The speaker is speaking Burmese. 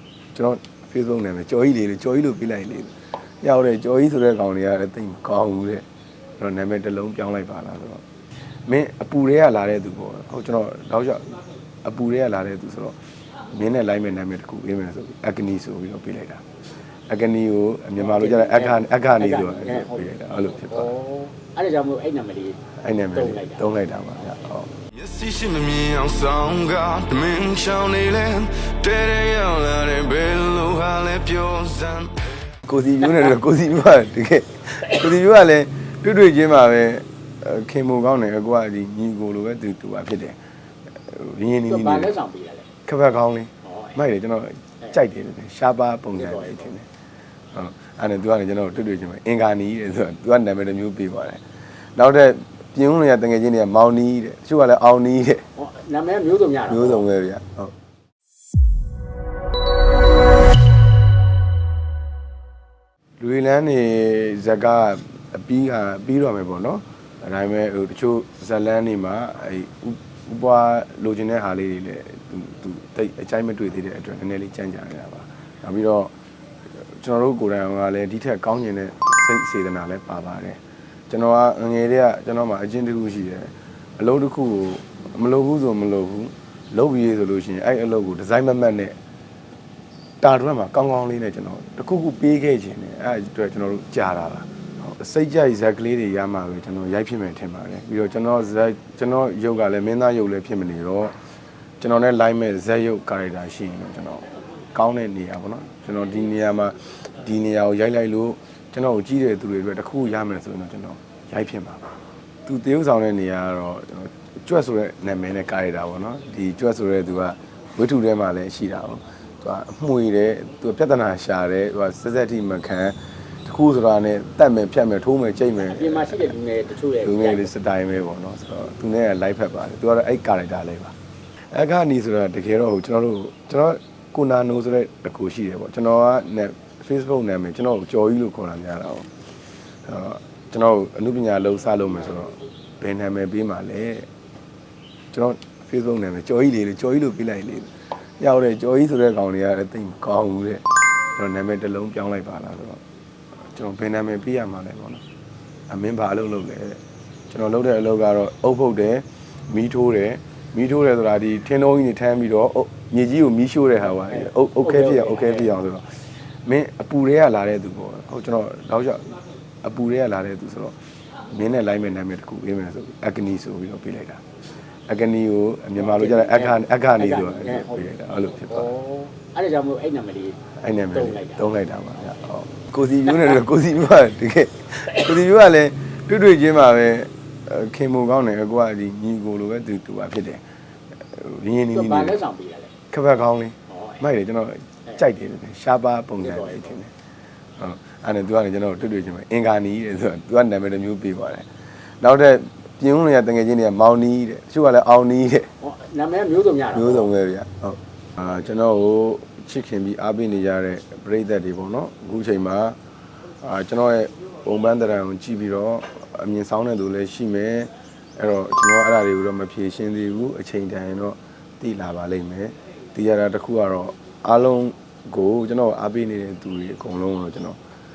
ကျွန်တော် Facebook နာမည်ကြော်ကြီးလေးလေကြော်ကြီးလို့ပေးလိုက်လေရောက်တယ်ကြော်ကြီးဆိုတဲ့ကောင်တွေကလည်းတိတ်မကောင်းဘူးတဲ့ကျွန်တော်နာမည်တစ်လုံးပြောင်းလိုက်ပါလားဆိုတော့မင်းအပူတွေကလာတဲ့သူပေါ့ဟုတ်ကျွန်တော်တော့ရောက်အပူတွေကလာတဲ့သူဆိုတော့မင်းနဲ့လိုက်မဲ့နာမည်တစ်ခုပေးမယ်ဆိုပြီးအကနီဆိုပြီးတော့ပေးလိုက်တာ အကနီကိုမြန်မာလိုကျတော့အခါအခါနီဆိုတော့ပေးလိုက်တာအဲ့လိုဖြစ်ဩသွားအဲ့ဒါကြောင့်မို့အဲ့နာမည်လေးအဲ့နာမည်လေးတုံးလိုက်တာပါဗျဟုတ်မျက်စိရှိမမြင်အောင်ဆောင်ကတမင်ချောင်းနေလဲတဲတဲရောက်လာတဲ့ဘယ်လိုဟာလဲပြောစမ်းကိုစီမျိုးနဲ့တော့ကိုစီမျိုးကတကယ်ကိုစီမျိုးကလည်းတွေ့တွေ့ချင်းမှာပဲအဲခင်မူကောင်းတယ်အကွာဒီညီကိုလိုပဲသူသူပါဖြစ်တယ်ဟိုရင်းရင်းသူနီးနီးဘာလေးလက်ဆောင်ပေးရလဲခက်ဖက်ကောင်းလေးဟောမိုက်တယ်ကျွန်တော်ကြိုက်တယ်လေရှားပါပုံစံလေးထင်တယ် ဟုတ်အဲ့ဒါသူကလည်းကျွန်တော်တွေ့တွေ့ချင်းမှာအင်္ဂါနီးတဲ့ဆိုတော့သူကနာမည်တစ်မျိုးပေးသွားတယ်နောက်တဲ့ပြင်းဦးတွေကတငယ်ချင်းတွေကမောင်နီးတဲ့တချို့ကလည်းအောင်နီးတဲ့ဟောနာမည်မျိုးစုံများတာမျိုးစုံပဲဗျဟုတ်လူရင်းလန်းနေဇက်ကအပီးကအပီးတော့မယ်ပေါ့နော်အဲဒါပေမဲ့ဟိုတချို့ဇက်လန်းနေမှာအဲဥပွားလိုချင်တဲ့ဟာလေးတွေလည်းသူသူတိတ်အချိုင်းမတွေ့သေးတဲ့အတွက်နည်းနည်းလေးကြမ်းကြနေတာပါနောက်ပြီးတော့ ကျွန်တော်တို့ကိုယ်တိုင်ကလည်းဒီထက်ကောင်းကျင်တဲ့စိတ်စေတနာလည်းပါပါတယ်ကျွန်တော်ကငယ်လေးကကျွန်တော်မှာအချင်းတစ်ခုရှိတယ်အလုပ်တစ်ခုကိုမလုပ်ဘူးဆိုမလုပ်ဘူးလုပ်ပြီးဆိုလို့ရှိရင်အဲ့အလုပ်ကိုဒီဇိုင်းမမတ်နဲ့တာတွက်မှာကောင်းကောင်းလေးနဲ့ကျွန်တော်တခုခုပေးခဲ့ခြင်းနဲ့အဲ့ဒါအတွက်ကျွန်တော်တို့ကြာတာပါဟုတ်စိတ်ကြိုက်ဇက်ကလေးတွေရမှာပဲကျွန်တော်ရိုက်ဖြစ်မယ်ထင်ပါတယ်ပြီးတော့ကျွန်တော်ဇက်ကျွန်တော်ရုပ်ကလည်းမင်းသားရုပ်လည်းဖြစ်မနေတော့ကျွန်တော်နဲ့ line မဲ့ဇက်ရုပ် character ရှိရင်တော့ကျွန်တော် ကောင်းတဲ့နေရာပေါ့နော်ကျွန်တော်ဒီနေရာမှာဒီနေရာကိုရိုက်လိုက်လို့ကျွန်တော်ကိုကြည့်တဲ့သူတွေအတွက်တခုခုရမယ်ဆိုရင်တော့ကျွန်တော်ရိုက်ဖြစ်မှာပါသူတရုပ်ဆောင်တဲ့နေရာကတော့ကျွန်တော်ကြွက်ဆိုတဲ့နာမည်နဲ့ character ပေါ့နော်ဒီကြွက်ဆိုတဲ့သူကဝိထုထဲမှာလည်းရှိတာပေါ့သူကအမှုရတဲ့သူပြဿနာရှာတယ်သူကစက်စက်တိမခံတခုဆိုတာနဲ့တတ်မယ်ဖြတ်မယ်ထိုးမယ်ကြိတ်မယ်အပြင်မှာရှိတဲ့လူငယ်တချို့ရဲ့လူငယ်လေးစတိုင်ပဲပေါ့နော်ဆိုတော့သူနဲ့က live ဖက်ပါတယ်သူကတော့အဲ့ character လေးပါအခါနီဆိုတာတကယ်တော့ဟိုကျွန်တော်တို့ကျွန်တော် ကိုနာနိုဆိုတဲ့တကူရှိတယ်ပေါ့ကျွန်တော်က Facebook နာမည်ကျွန်တော်ကိုကြော်ကြီးလို့ခေါ်တာများတာပေါ့အဲတော့ကျွန်တော်အမှုပညာလုံးစလုပ်မယ်ဆိုတော့ဘယ်နာမည်ပေးမှလဲကျွန်တော် Facebook နာမည်ကြော်ကြီးလေးလေကြော်ကြီးလို့ပေးလိုက်လေရောက်တယ်ကြော်ကြီးဆိုတဲ့ကောင်တွေကလည်းတိတ်မကောင်းဘူးတဲ့ကျွန်တော်နာမည်တစ်လုံးပြောင်းလိုက်ပါလားဆိုတော့ကျွန်တော်ဘယ်နာမည်ပေးရမှာလဲပေါ့နော်အမင်းဘာအလုပ်လုပ်လဲတဲ့ကျွန်တော်လုပ်တဲ့အလုပ်ကတော့အုပ်ဖုတ်တယ်မီးထိုးတယ် မီးထိုးတယ်ဆိုတာဒီထင်းတုံးကြီးနေထမ်းပြီးတော့အုပ်မြေကြီးကိုမီးရှို့တဲ့ဟာပါအုပ်အုပ်ခဲဖြစ်အောင်အုပ်ခဲဖြစ်အောင်ဆိုတော့မင်းအပူတွေကလာတဲ့သူပေါ့ဟုတ်ကျွန်တော်တော့ရောက်အပူတွေကလာတဲ့သူဆိုတော့မင်းနဲ့လိုက်မဲ့နာမည်တစ်ခုပေးမယ်ဆိုပြီးအကနီဆိုပြီးတော့ပေးလိုက်တာအကနီကိုမြန်မာလိုကျတော့အခါအခါနီဆိုတော့ပေးလိုက်တာအဲ့လိုဖြစ်ဩသွားအဲ့ဒါကြောင့်မို့အဲ့နာမည်လေးအဲ့နာမည်လေးတုံးလိုက်တာပါဗျဟုတ်ကိုစီမျိုးနဲ့တော့ကိုစီမျိုးကတကယ်ကိုစီမျိုးကလည်းတွေ့တွေ့ချင်းမှာပဲအဲ ခင်မူကောင်းတယ်အကွာဒီညီကိုလိုပဲသူသူပါဖြစ်တယ်ဟိုရင်းရင်းနီးသူနီးဘာလေးလက်ဆောင်ပေးရလဲခက်ဖက်ကောင်းလေးဟောမိုက်တယ်ကျွန်တော်ကြိုက်တယ်လေရှားပါပုံစံလေးထင်တယ်ဟုတ်အဲ့ဒါသူကလည်းကျွန်တော်တွေ့တွေ့ချင်းမှာအင်္ဂါနီးတဲ့ဆိုတော့သူကနာမည်တစ်မျိုးပေးသွားတယ်နောက်တဲ့ပြင်းဦးတွေကတငယ်ချင်းတွေကမောင်နီးတဲ့တချို့ကလည်းအောင်နီးတဲ့ဟောနာမည်မျိုးစုံများတာမျိုးစုံပဲဗျဟုတ်အာကျွန်တော်ကိုချစ်ခင်ပြီးအားပေးနေကြတဲ့ပရိသတ်တွေပေါ့နော်အခုချိန်မှာအာကျွန်တော်ရဲ့ပုံပန်းတရံကိုကြည့်ပြီးတော့ အမြင်ဆောင်တဲ့သူလည်းရှိမယ်အဲ့တော့ကျွန်တော်အဲ့ဒါတွေကိုတော့မဖြေရှင်းသေးဘူးအချိန်တန်ရင်တော့သိလာပါလိမ့်မယ်ဒီရတာတစ်ခုကတော့အားလုံးကိုကျွန်တော်အားပေးနေတဲ့သူတွေအကုန်လုံးကိုတော့ကျွန်တော်